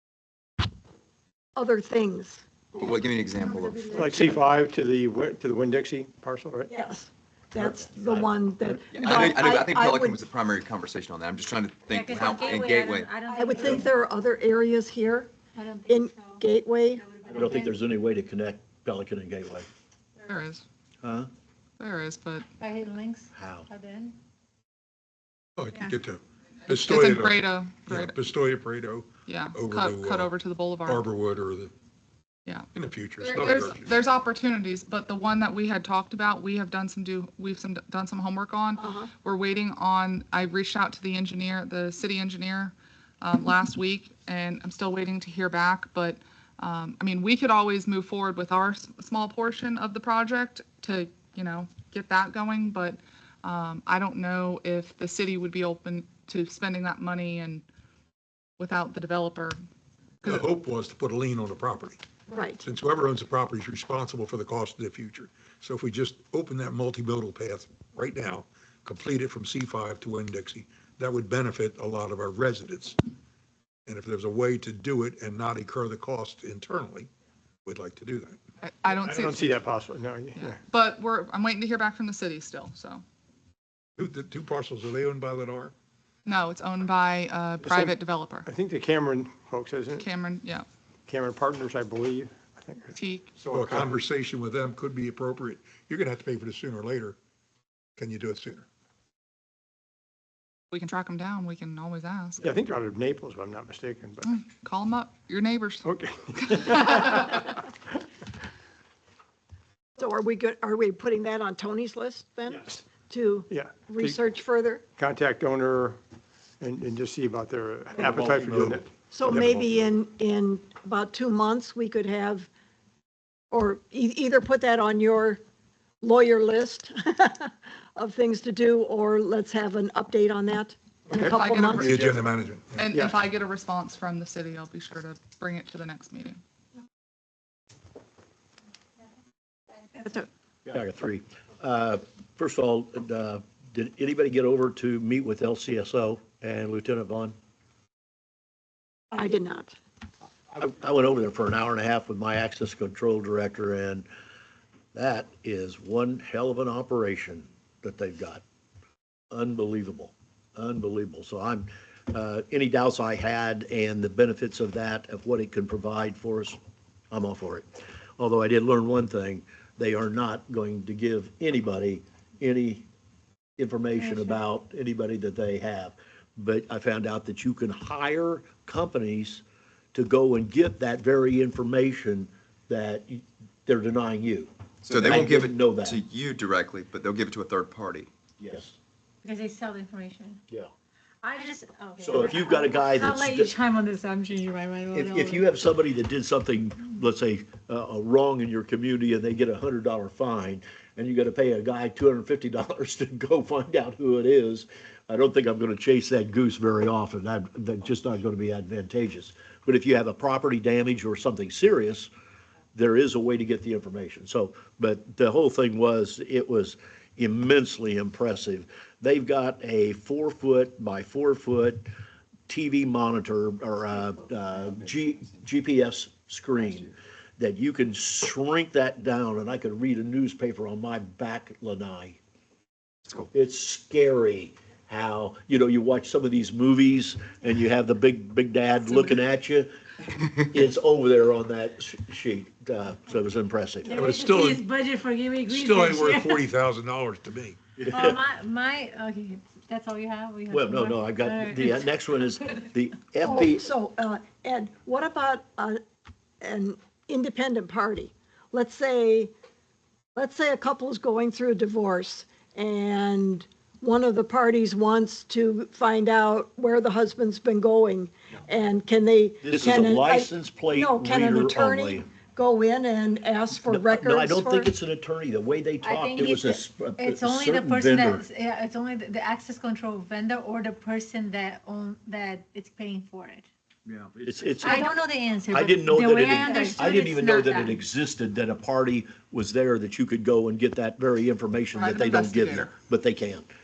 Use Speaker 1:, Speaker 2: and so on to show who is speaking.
Speaker 1: other things.
Speaker 2: Well, give me an example of,
Speaker 3: Like C5 to the, wi- to the Winn-Dixie parcel, right?
Speaker 1: Yes, that's the one that.
Speaker 2: I think, I think- I think
Speaker 1: I
Speaker 2: Pelican
Speaker 1: would-
Speaker 2: was the primary conversation on that. I'm just trying to
Speaker 4: Yeah,
Speaker 2: think
Speaker 4: 'cause
Speaker 2: how,
Speaker 4: on
Speaker 2: and
Speaker 4: I
Speaker 2: Gateway.
Speaker 4: don't- I don't
Speaker 1: I would think there are other areas here
Speaker 4: I don't
Speaker 1: in
Speaker 4: think so.
Speaker 1: Gateway.
Speaker 5: I don't think there's any way to connect Pelican and Gateway.
Speaker 6: There is,
Speaker 5: Huh?
Speaker 6: there is, but
Speaker 4: By links
Speaker 5: How?
Speaker 4: are then.
Speaker 7: Oh, I
Speaker 4: Yeah.
Speaker 7: can get to
Speaker 6: it's uh, in
Speaker 7: Pistoia,
Speaker 6: Grado,
Speaker 7: yeah,
Speaker 6: Grado,
Speaker 7: Pistoia, Pareto,
Speaker 6: yeah,
Speaker 7: over
Speaker 6: cut,
Speaker 7: to,
Speaker 6: cut
Speaker 7: uh,
Speaker 6: over to the boulevard.
Speaker 7: Arborwood, or the,
Speaker 6: Yeah.
Speaker 7: in the future.
Speaker 6: There-
Speaker 7: it's not
Speaker 6: There's,
Speaker 7: urgent.
Speaker 6: there's opportunities, but the one that we had talked about, we have done some do, we've some, done some homework on.
Speaker 1: Uh-huh.
Speaker 6: We're waiting on, I reached out to the engineer, the city engineer, um, last week, and I'm still waiting to hear back, but, um, I mean, we could always move forward with our s- small portion of the project to, you know, get that going, but, um, I don't know if the city would be open to spending that money and without the developer.
Speaker 7: The hope was to put a lien on the property,
Speaker 1: Right,
Speaker 7: since whoever owns the property is responsible for the cost of the future. So if we just open that multimodal path right now, complete it from C5 to Winn-Dixie, that would benefit a lot of our residents. And if there's a way to do it and not incur the cost internally, we'd like to do that.
Speaker 6: I- I don't
Speaker 3: I
Speaker 6: see,
Speaker 3: don't see that possible, no. yeah.
Speaker 6: but we're, I'm waiting to hear back from the city still, so.
Speaker 7: Who- The two parcels, are they owned by Lennar?
Speaker 6: No, it's owned by a private developer.
Speaker 3: I think the Cameron folks, isn't it?
Speaker 6: Cameron, yeah,
Speaker 3: Cameron Partners, I believe. I think.
Speaker 6: T,
Speaker 7: So a conversation with them could be appropriate. You're going to have to pay for this sooner or later. Can you do it sooner?
Speaker 6: we can track them down, we can always ask. Mm,
Speaker 3: Yeah, I think they're out of Naples, if I'm not mistaken,
Speaker 6: Hmm.
Speaker 3: but,
Speaker 6: Call them up, your neighbors.
Speaker 3: okay.
Speaker 1: so are we good, are we putting that on Tony's list then?
Speaker 3: Yes.
Speaker 1: To
Speaker 3: Yeah.
Speaker 1: research further?
Speaker 3: Contact owner and, and just see about their appetite for doing it.
Speaker 1: So maybe in, in about two months, we could have, or e- either put that on your lawyer list of things to do, or let's have an update on that in a
Speaker 6: I
Speaker 1: couple
Speaker 6: can-
Speaker 1: months.
Speaker 7: The agenda management. yeah.
Speaker 6: And
Speaker 3: Yeah.
Speaker 6: if I get a response from the city, I'll be sure to bring it to the next meeting.
Speaker 1: That's it.
Speaker 5: Yeah, I got three. Uh, First of all, uh, did anybody get over to meet with LCSO and Lieutenant Vaughn?
Speaker 1: I did not.
Speaker 5: I- I went over there for an hour and a half with my access control director, and that is one hell of an operation that they've got. Unbelievable, unbelievable. So I'm, uh, any doubts I had and the benefits of that, of what it can provide for us, I'm all for it. Although I did learn one thing, they are not going to give anybody any information about anybody that they have. But I found out that you can hire companies to go and get that very information that y- they're denying you.
Speaker 2: So they
Speaker 5: I
Speaker 2: won't give it
Speaker 5: didn't know that.
Speaker 2: to you directly, but they'll give it to a third party.
Speaker 5: Yes,
Speaker 4: Because they sell the information.
Speaker 5: yeah.
Speaker 4: I just, okay.
Speaker 5: So if you've got a guy
Speaker 4: I'll
Speaker 5: that's,
Speaker 4: let you
Speaker 5: if,
Speaker 4: chime on this, I'm changing my mind.
Speaker 5: if you have somebody that did something, let's say, uh, uh, wrong in your community and they get a hundred dollar fine and you gotta pay a guy two hundred and fifty dollars to go find out who it is, I don't think I'm gonna chase that goose very often. That, that's just not gonna be advantageous. But if you have a property damage or something serious, there is a way to get the information. So, but the whole thing was, it was immensely impressive. They've got a four foot by four foot TV monitor or uh, uh, G, GPS screen that you can shrink that down and I could read a newspaper on my back lanai. It's scary how, you know, you watch some of these movies and you have the big, big dad looking at you. It's over there on that sh- sheet. Uh, so it was impressive.
Speaker 4: There
Speaker 7: but
Speaker 4: is a
Speaker 7: still-
Speaker 4: police budget for Gateway Green.
Speaker 7: Still ain't
Speaker 4: this
Speaker 7: worth
Speaker 4: year.
Speaker 7: forty thousand dollars to me.
Speaker 4: Oh, my, my, okay, that's all you have? We have
Speaker 5: Well,
Speaker 4: some
Speaker 5: no,
Speaker 4: more?
Speaker 5: no, I've
Speaker 4: All
Speaker 5: got,
Speaker 4: right.
Speaker 5: the uh, next one is the
Speaker 1: Oh,
Speaker 5: FP,
Speaker 1: So, uh, Ed, what about uh, an independent party? Let's say, let's say a couple's going through a divorce and one of the parties wants to find out where the husband's been going. And can they?
Speaker 5: This is
Speaker 1: can
Speaker 5: a
Speaker 1: an- I-
Speaker 5: license plate
Speaker 1: No, can an
Speaker 5: reader
Speaker 1: attorney
Speaker 5: only.
Speaker 1: Go in and ask for records
Speaker 5: No, I don't
Speaker 1: for-
Speaker 5: think it's an attorney. The way they talked,
Speaker 4: think
Speaker 5: it was a
Speaker 4: it's-
Speaker 5: sp- a a
Speaker 4: It's only the
Speaker 5: certain
Speaker 4: person
Speaker 5: vendor.
Speaker 4: that's, yeah, it's only the, the access control vendor or the person that own, that is paying for it.
Speaker 5: It's, it's,
Speaker 4: I
Speaker 5: I
Speaker 4: don't know the answer. but
Speaker 5: didn't know
Speaker 4: the way I
Speaker 5: that it,
Speaker 4: understood
Speaker 5: I didn't
Speaker 4: it's
Speaker 5: even know
Speaker 4: not
Speaker 5: that it existed, that a party was there that you could go and get that very information that
Speaker 6: Private
Speaker 5: they don't give you,
Speaker 6: investigator.
Speaker 5: but they can.